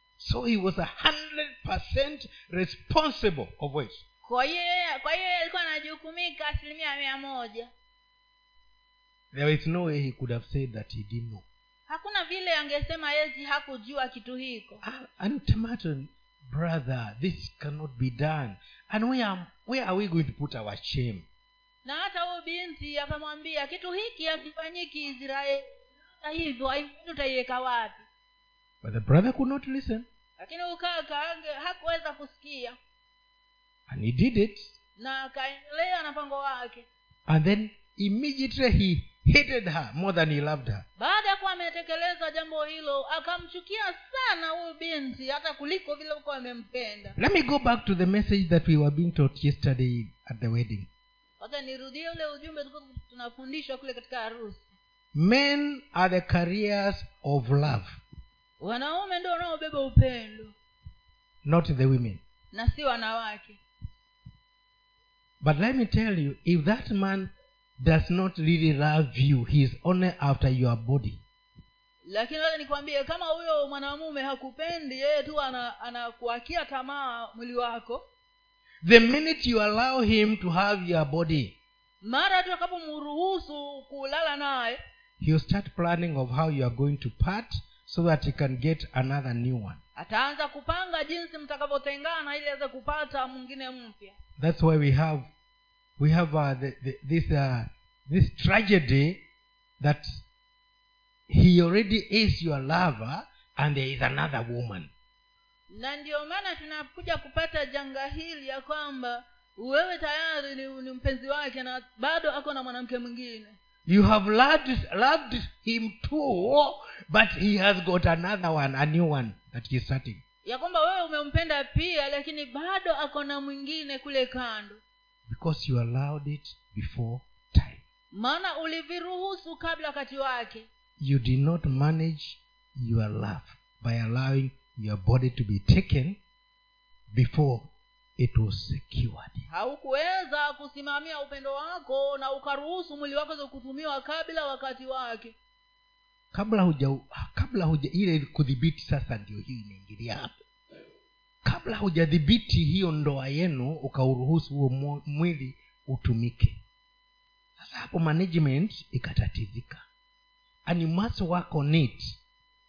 so he was a hundred percent responsible of it kwa hiyo yeye- kwa hiyo yeye alikuwa anajukumika asilimia mia moja there is no way he could have said that he didn't know hakuna vile angesema yesi hakujua kitu hiko Ah, and tomato brother this cannot be done and where am where are we going to put our shame na hata huyu binti akamwambia kitu hiki hakifanyiki israeli hata hivyo haivi tutaiweka wapi but the brother could not listen lakini huyu kaka hange- hakuweza kusikia and he did it na akaendelea na mpango wake and then immediately he hated her more than he loved her baada ya kuwa ametekeleza jambo hilo akamchukia sana huyu binti hata kuliko vile kuwa amempenda let me go back to the message that we were being taught yesterday at the wedding sasa nirudie ule ujumbe tulikuwa tunafundishwa kule katika harusi men are the carriers of love wanaume ndio wanaobeba upendo not the women na si wanawake But let me tell you, if that man does not really love you, he is only after your body. lakini wacha nikwambie kama huyo mwanamume hakupendi yeye tu ana- anakuakia tamaa mwili wako The minute you allow him to have your body, mara tu akapomruhusu kulala naye he'll start planning of how you are going to part so that he can get another new one. ataanza kupanga jinsi mtakavyotengana ili aweze kupata mwingine mpya That's why we have we have uh, the, the, this uh, this tragedy that he already is your lover and there is another woman. na ndiyo maana tunakuja kupata janga hili ya kwamba wewe tayari ni, ni mpenzi wake na bado ako na mwanamke mwingine You have loved, loved him too, but he has got another one, a new one that he's starting. ya kwamba wewe umempenda pia lakini bado ako na mwingine kule kando Because you allowed it before time. maana uliviruhusu kabla wakati wake You did not manage your love by allowing your body to be taken before it was secured. haukuweza kusimamia upendo wako na ukaruhusu mwili wako za kutumiwa kabla wakati wake kabla huja kabla huja ile kudhibiti sasa ndio hiyo inaingilia hapo kabla hujadhibiti hiyo ndoa yenu ukauruhusu huo mwo- mwili utumike sasa hapo management ikatatizika and you must work on it